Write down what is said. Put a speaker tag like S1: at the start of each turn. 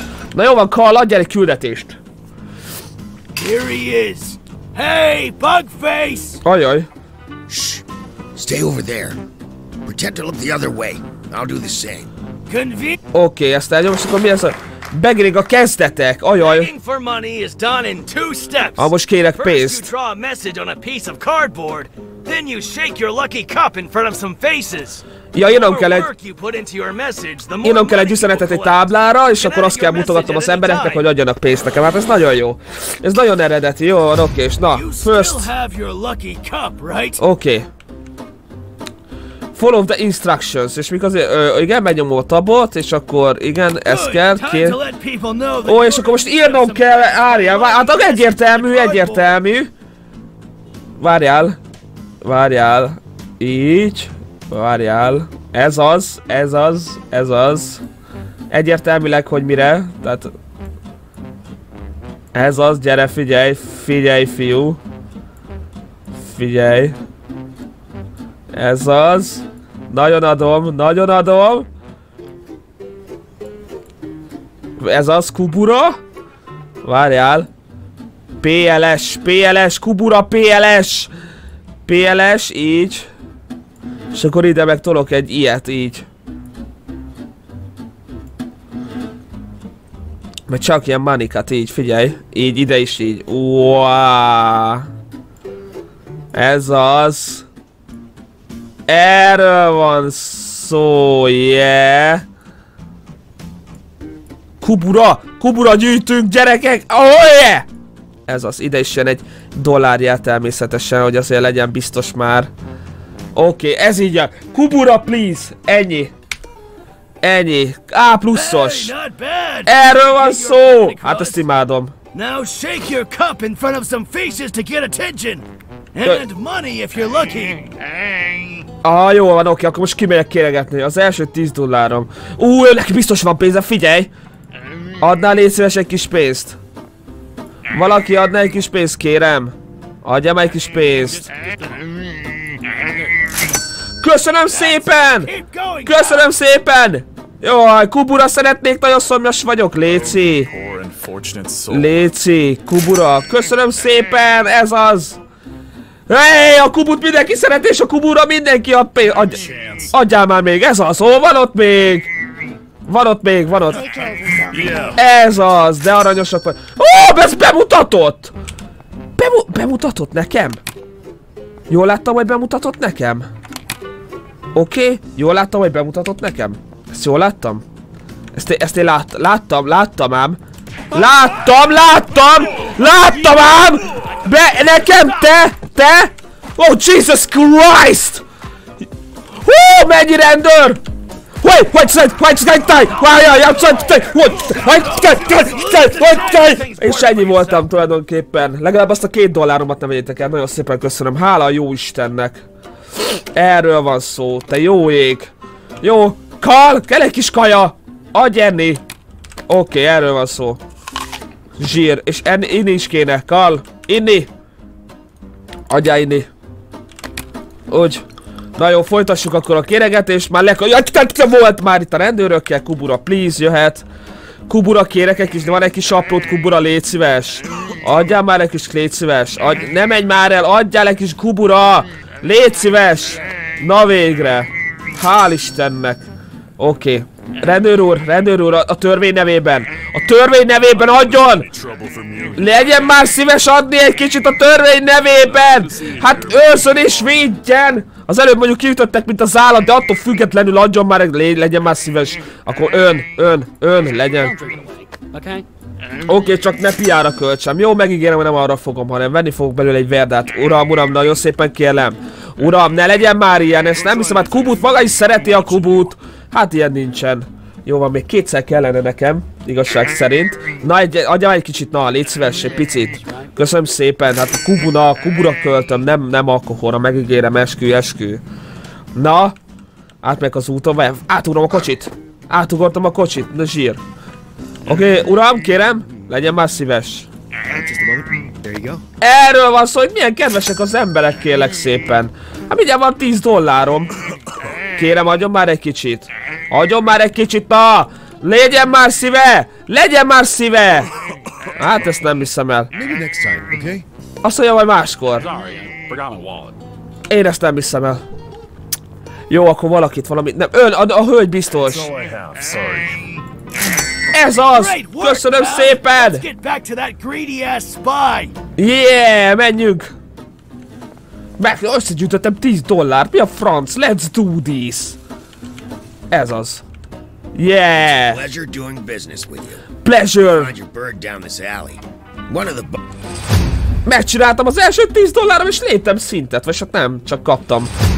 S1: Na jó van, Carl, adjál egy küldetést.
S2: Here he is. Hey, Bugface!
S1: Ajaj.
S3: Shh. Stay over there. Pretend to look the other way. I'll do the same.
S1: Oké, okay, ezt elnyom, és akkor mi ez a... Begrik a kezdetek, ajaj. Ah, most kérek pénzt.
S2: then you shake your lucky cup in front of some faces.
S1: Ja, írnom kell egy... Írnom kell egy üzenetet egy táblára, és akkor azt kell mutogatnom az embereknek, hogy adjanak pénzt nekem. Hát ez nagyon jó. Ez nagyon eredeti, jó van, oké, és na, first... Oké. Okay. Follow the instructions, és mikor azért, ö, igen, megnyomom a tabot, és akkor igen, ez kell, kér... Ó, és akkor most írnom kell,
S2: cash
S1: várjál, várjál, hát egyértelmű, egyértelmű. Várjál, várjál, így, várjál, ez az, ez az, ez az. Egyértelműleg, hogy mire, tehát... Ez az, gyere, figyelj, figyelj, fiú. Figyelj. Ez az. Nagyon adom, nagyon adom. Ez az, Kubura. Várjál. PLS, PLS, Kubura, PLS. PLS, így. És akkor ide meg tolok egy ilyet, így. Mert csak ilyen manikat, így, figyelj. Így, ide is így. Wow. Ez az. Erről van szó, yeah. Kubura! Kubura gyűjtünk, gyerekek! Oh yeah! Ez az, ide is jön egy dollárját természetesen, hogy azért legyen biztos már. Oké, okay, ez így a Kubura, please! Ennyi. Ennyi. A pluszos. Erről van szó! Hát ezt imádom.
S2: Now shake your cup in front of some faces to get attention. And money if you're lucky.
S1: Ah, jó van, oké, akkor most kimegyek kéregetni. Az első 10 dollárom. Ú, neki biztos van pénze, figyelj! Adnál légy szíves egy kis pénzt? Valaki adna egy kis pénzt, kérem? Adjam egy kis pénzt. Köszönöm szépen! Köszönöm szépen! Jaj, Kubura szeretnék, nagyon szomjas vagyok, Léci! Léci, Kubura, köszönöm szépen, ez az! Hey, a kubut mindenki szeret, és a kubura mindenki ad pénzt. Adj, adjál már még, ez az, hol van ott még? Van ott még, van ott. Ez az, de aranyosak vagy. Ó, ez bemutatott! Bemu bemutatott nekem? Jól láttam, hogy bemutatott nekem? Oké, okay, jól láttam, hogy bemutatott nekem? Ezt jól láttam? Ezt, ezt én lát, láttam, láttam ám. Láttam, láttam! Láttam ám! Be, nekem, te, te! Oh, Jesus Christ! Hú, mennyi rendőr! Wait, wait, wait, wait, wait, wait, wait, wait, És ennyi voltam tulajdonképpen. Legalább azt a két dolláromat nem vegyétek el, nagyon szépen köszönöm. Hála a jó Istennek. Erről van szó, te jó ég. Jó, kal, kell egy kis kaja. Adj enni. Oké, okay, erről van szó. Zsír, és enni, inni is kéne, kal inni. Adjál inni. Úgy. Na jó, folytassuk akkor a kéregetést, már le... Jaj, volt már itt a rendőrökkel, Kubura, please, jöhet. Kubura, kérek egy kis, van egy kis aprót, Kubura, légy szíves. Adjál már egy kis, légy szíves. Adj, ne menj már el, adjál egy kis Kubura. Légy szíves. Na végre. Hál' Istennek. Oké. Okay. Rendőr úr, rendőr úr, a, törvény nevében. A törvény nevében adjon! Legyen már szíves adni egy kicsit a törvény nevében! Hát őszön és védjen! Az előbb mondjuk kiütöttek, mint az állat, de attól függetlenül adjon már, lé- legyen már szíves. Akkor ön, ön, ön, legyen. Oké, okay, csak ne piára költsem. Jó, megígérem, hogy nem arra fogom, hanem venni fogok belőle egy verdát. Uram, uram, nagyon szépen kérlem. Uram, ne legyen már ilyen, ezt nem hiszem, hát Kubut maga is szereti a Kubut. Hát ilyen nincsen. Jó van, még kétszer kellene nekem, igazság szerint. Na, egy, adjam egy kicsit, na, légy szíves, egy picit. Köszönöm szépen, hát Kubuna, Kubura költöm, nem, nem alkoholra, megígérem, eskü, eskü. Na, átmegyek az úton, vagy átugrom a kocsit. Átugortam a kocsit, na zsír. Oké, okay, uram, kérem, legyen már szíves. Erről van szó, hogy milyen kedvesek az emberek, kérlek szépen. Hát mindjárt van 10 dollárom. Kérem, adjon már egy kicsit. Adjon már egy kicsit, na! Legyen már szíve! Legyen már szíve! Hát ezt nem hiszem el.
S3: Maybe next time, okay?
S1: Azt mondja, majd máskor.
S4: Sorry, I forgot my wallet.
S1: Én ezt nem hiszem el. Jó, akkor valakit valamit nem. Ön, a, a hölgy biztos. Ez az! Köszönöm szépen!
S2: Let's get back to that greedy ass spy.
S1: Yeah, menjünk! Meg összegyűjtöttem 10 dollárt, mi a franc? Let's do this! Ez az. Yeah!
S3: Pleasure doing business with you.
S1: Pleasure!
S3: Find your bird down this alley. One of the bu-
S1: Megcsináltam az első 10 dollárom és léptem szintet, vagy hát nem, csak kaptam.